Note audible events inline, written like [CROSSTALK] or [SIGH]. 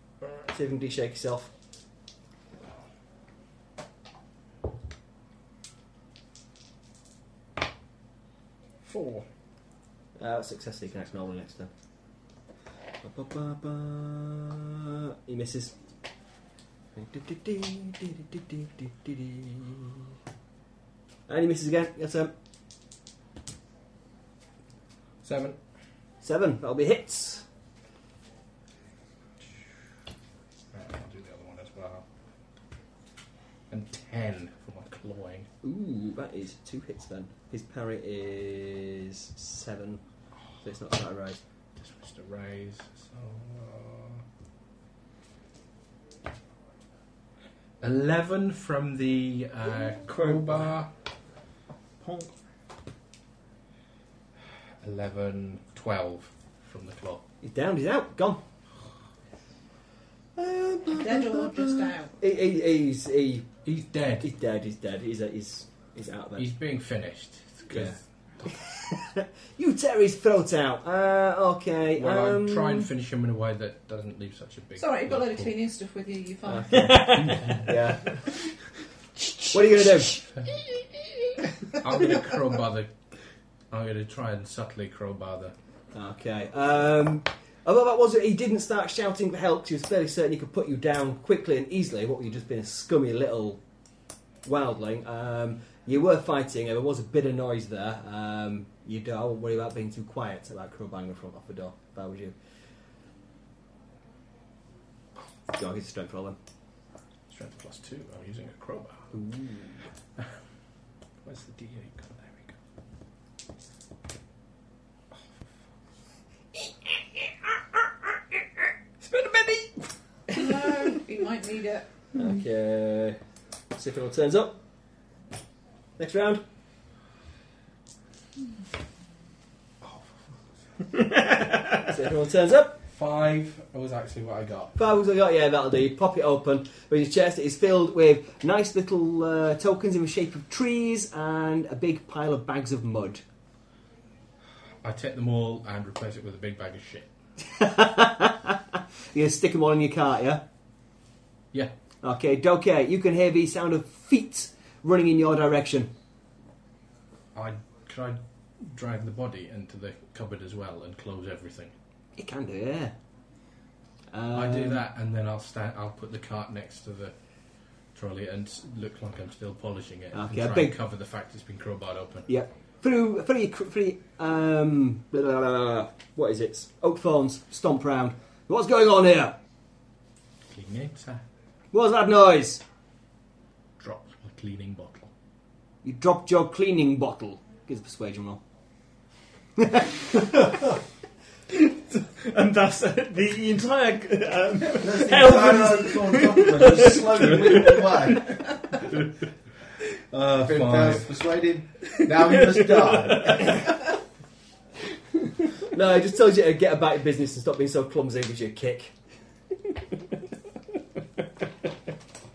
see if you can de-shake yourself. Four. Uh, success, so you can act normal next time. Ba, ba, ba, ba. He misses. And he misses again. That's him. Seven. Seven. That'll be hits. Right, I'll do the other one as well. And ten for my clawing. Ooh, that is two hits then. His parry is seven, so it's not quite right. This one's to raise, so. Uh, Eleven from the uh, crowbar. Honk. Eleven, twelve from the claw. He's down, he's out, gone. Dead or just out? He, he, he's he, he's dead. He's dead. He's dead. He's uh, he's he's out there. He's being finished. 'cause- [LAUGHS] you tear his throat out. Uh, okay. Well, um, I try [LAUGHS] and finish him in a way that doesn't leave such a big. It's alright, you've got a load of cleaning. cleaning stuff with you, you're fine. [LAUGHS] yeah. what are you gonna do? I'm going to crowbar the. I'm going to try and subtly crowbar the. Okay. Um, although that was it, he didn't start shouting for help. 'cause He was fairly certain he could put you down quickly and easily. What were you just being a scummy little wildling? Um, you were fighting, and there was a bit of noise there. Um, you do, I wouldn't worry about being too quiet about crowbarring the front off the door. If I was you. Go on, get a strength roll then. Strength plus two. I'm using a crowbar. Where's the D8? God, there we go. no, you might need it. Okay. See if anyone turns up. Next round. [LAUGHS] See if anyone turns up. Five was actually what I got. Five was I got, yeah, that'll do. You pop it open with your chest. It is filled with nice little uh, tokens in the shape of trees and a big pile of bags of mud. I take them all and replace it with a big bag of shit. You stick them all in your cart, yeah? Yeah. Okay, Doke, you can hear the sound of feet running in your direction. I could I drag the body into the cupboard as well and close everything. It can do, yeah. I do Um, that and then I'll stand. I'll put the cart next to the trolley and s- look like I'm still polishing it. Okay, a and try big- and cover the fact it's been crowbarred open. Yep. Through three, three, um, blah, blah, blah, blah, blah. what is it? Oak thorns stomp round. What's going on here? Cleaning. So What's that noise? dropped my cleaning bottle. You dropped your cleaning bottle. Give us a persuasion roll. And thus, uh, the entire um, Just slowly whip [LAUGHS] it away. Uh, Ah, Finn fails to persuade him. Now he must die. No, I just told you to get about your business and stop being so clumsy with your kick. [LAUGHS]